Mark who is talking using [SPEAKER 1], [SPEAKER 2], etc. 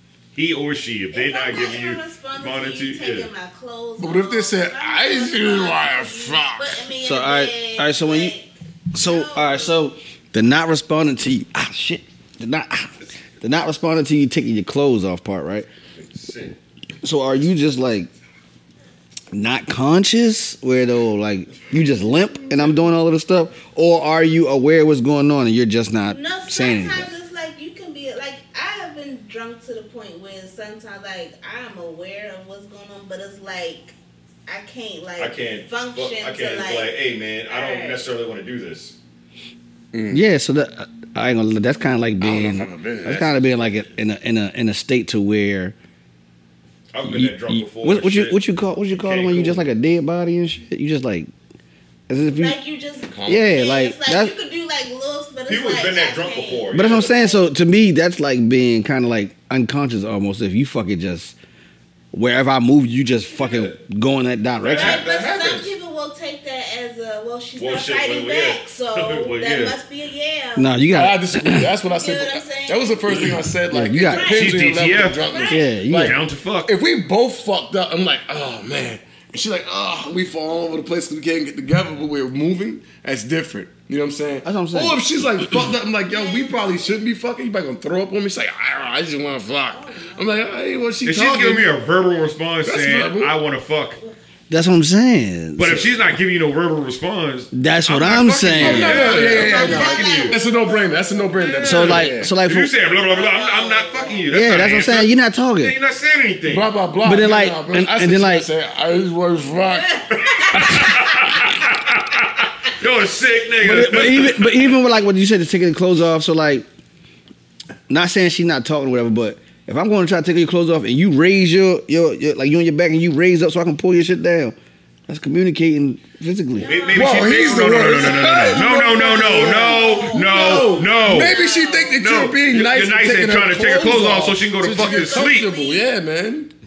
[SPEAKER 1] He or she, if they're
[SPEAKER 2] If I'm
[SPEAKER 1] not giving you
[SPEAKER 2] responding
[SPEAKER 1] responding
[SPEAKER 2] to you,
[SPEAKER 1] to,
[SPEAKER 2] taking
[SPEAKER 1] yeah.
[SPEAKER 2] my clothes
[SPEAKER 3] But what if they
[SPEAKER 2] off,
[SPEAKER 3] said,
[SPEAKER 2] if I'm
[SPEAKER 3] "I
[SPEAKER 2] not
[SPEAKER 3] just wanna
[SPEAKER 2] responding to you,
[SPEAKER 3] fuck."
[SPEAKER 2] put me in
[SPEAKER 4] So,
[SPEAKER 2] the
[SPEAKER 4] alright-
[SPEAKER 2] bed,
[SPEAKER 4] alright, so when you-
[SPEAKER 2] like,
[SPEAKER 4] So
[SPEAKER 2] No.
[SPEAKER 4] all right, so the not responding to you. Ah shit. The not ah, the not responding to you taking your clothes off part, right?
[SPEAKER 1] Shit.
[SPEAKER 4] So are you just like not conscious where though like you just limp and I'm doing all of this stuff? Or are you aware of what's going on and you're just not
[SPEAKER 2] No,
[SPEAKER 4] saying
[SPEAKER 2] sometimes
[SPEAKER 4] anything?
[SPEAKER 2] it's like you can be like I have been drunk to the point where sometimes like I'm aware of what's going on, but it's like I can't like
[SPEAKER 1] I can't
[SPEAKER 2] function
[SPEAKER 1] I can't
[SPEAKER 2] to like,
[SPEAKER 1] like, hey man, I don't
[SPEAKER 2] alright.
[SPEAKER 1] necessarily want to do this.
[SPEAKER 4] Yeah, so that I ain't gonna that's kinda like
[SPEAKER 3] don't know
[SPEAKER 4] being
[SPEAKER 3] if I've been in
[SPEAKER 4] that's
[SPEAKER 3] that.
[SPEAKER 4] kinda being like in a in a in a state to where
[SPEAKER 1] I've been
[SPEAKER 4] you,
[SPEAKER 1] that drunk
[SPEAKER 4] you-
[SPEAKER 1] before.
[SPEAKER 4] what, what you
[SPEAKER 1] shit.
[SPEAKER 4] what you call what you call it
[SPEAKER 1] Can't
[SPEAKER 4] when you just
[SPEAKER 1] cool.
[SPEAKER 4] like a dead body and shit? You just like as if you
[SPEAKER 2] like you just
[SPEAKER 4] Yeah, like,
[SPEAKER 2] it's like
[SPEAKER 4] that's-
[SPEAKER 2] you could do like looks, but it's
[SPEAKER 1] People's
[SPEAKER 2] like,
[SPEAKER 1] been that
[SPEAKER 2] I
[SPEAKER 1] drunk
[SPEAKER 2] can't.
[SPEAKER 1] before.
[SPEAKER 4] But that's
[SPEAKER 1] yeah.
[SPEAKER 4] what I'm saying. So to me, that's like being kind of like unconscious almost. If you fucking just wherever I move, you just fucking go in that direction.
[SPEAKER 1] That- that
[SPEAKER 2] Right, but some
[SPEAKER 1] happens.
[SPEAKER 2] people will take that as a well, she's
[SPEAKER 1] Well,
[SPEAKER 2] not
[SPEAKER 1] shit,
[SPEAKER 2] fighting
[SPEAKER 1] well, yeah.
[SPEAKER 2] back, so
[SPEAKER 1] Well,
[SPEAKER 2] that
[SPEAKER 1] yeah.
[SPEAKER 2] must be a yeah.
[SPEAKER 4] No, you
[SPEAKER 3] I
[SPEAKER 4] got.
[SPEAKER 3] disagree. That's what I
[SPEAKER 2] You know
[SPEAKER 3] said.
[SPEAKER 2] what I'm saying?
[SPEAKER 3] that was the first thing I said. Like,
[SPEAKER 4] you got-
[SPEAKER 3] it depends
[SPEAKER 1] She's
[SPEAKER 3] on your level of
[SPEAKER 1] DTF.
[SPEAKER 3] drunkenness.
[SPEAKER 2] Right.
[SPEAKER 4] Yeah, you
[SPEAKER 3] Like,
[SPEAKER 4] got.
[SPEAKER 1] down to fuck.
[SPEAKER 3] If we both fucked up, I'm like, oh man. And she's like, oh, we fall all over the place 'cause we can't get together, but we're moving. That's different. You know what I'm saying?
[SPEAKER 4] That's what I'm saying.
[SPEAKER 3] Or if she's like fucked up, I'm like, yo, we probably shouldn't be fucking. You probably gonna throw up on me. She's like, "Ah, I, I just want to fuck. I'm like, hey, well, she
[SPEAKER 1] If she's
[SPEAKER 3] talking.
[SPEAKER 1] giving me a verbal response
[SPEAKER 3] That's
[SPEAKER 1] saying
[SPEAKER 3] verbal.
[SPEAKER 1] I want to fuck,
[SPEAKER 4] That's what I'm saying.
[SPEAKER 1] but
[SPEAKER 4] So
[SPEAKER 1] if she's not giving you no verbal response,
[SPEAKER 4] that's what
[SPEAKER 1] not fucking
[SPEAKER 4] I'm,
[SPEAKER 1] you.
[SPEAKER 4] saying.
[SPEAKER 3] Yeah, yeah, yeah, yeah,
[SPEAKER 1] I'm not
[SPEAKER 2] yeah.
[SPEAKER 1] fucking you.
[SPEAKER 3] That's a no brainer. That's a no brainer.
[SPEAKER 4] So
[SPEAKER 3] Yeah.
[SPEAKER 4] like, so like,
[SPEAKER 1] If you
[SPEAKER 4] for,
[SPEAKER 1] say blah blah blah, I'm, I'm not fucking you.
[SPEAKER 4] yeah,
[SPEAKER 1] not an
[SPEAKER 4] that's what I'm
[SPEAKER 1] answer.
[SPEAKER 4] saying. You're not
[SPEAKER 1] Yeah,
[SPEAKER 4] talking.
[SPEAKER 1] You're not saying anything.
[SPEAKER 3] blah blah blah.
[SPEAKER 4] But then,
[SPEAKER 3] Yeah,
[SPEAKER 4] like-
[SPEAKER 3] nah, bro.
[SPEAKER 4] and-
[SPEAKER 3] I
[SPEAKER 4] and
[SPEAKER 3] said
[SPEAKER 4] then,
[SPEAKER 3] she
[SPEAKER 4] like-
[SPEAKER 3] said, I just want to fuck.
[SPEAKER 1] Yo, a sick
[SPEAKER 4] But,
[SPEAKER 1] nigga.
[SPEAKER 4] it- but even, but even with like what you said, the taking the clothes off. So like, not saying she's not talking or whatever, but. If I'm going to try to take your clothes off and you raise your, your, your like you on your back and you raise up so I can pull your shit down, that's communicating physically.
[SPEAKER 1] Maybe maybe
[SPEAKER 3] Whoa,
[SPEAKER 1] she
[SPEAKER 3] he's
[SPEAKER 1] thinks,
[SPEAKER 3] the
[SPEAKER 1] no, no, no, no,
[SPEAKER 3] worst.
[SPEAKER 1] no, no, no, no, no, no, no, no,
[SPEAKER 3] Maybe she think that
[SPEAKER 1] No.
[SPEAKER 3] you're being
[SPEAKER 1] You're
[SPEAKER 3] nice,
[SPEAKER 1] nice and
[SPEAKER 3] taking
[SPEAKER 1] trying to take her clothes off so she can go to
[SPEAKER 3] she
[SPEAKER 1] fucking
[SPEAKER 3] get
[SPEAKER 1] sleep.
[SPEAKER 3] comfortable. Yeah, man.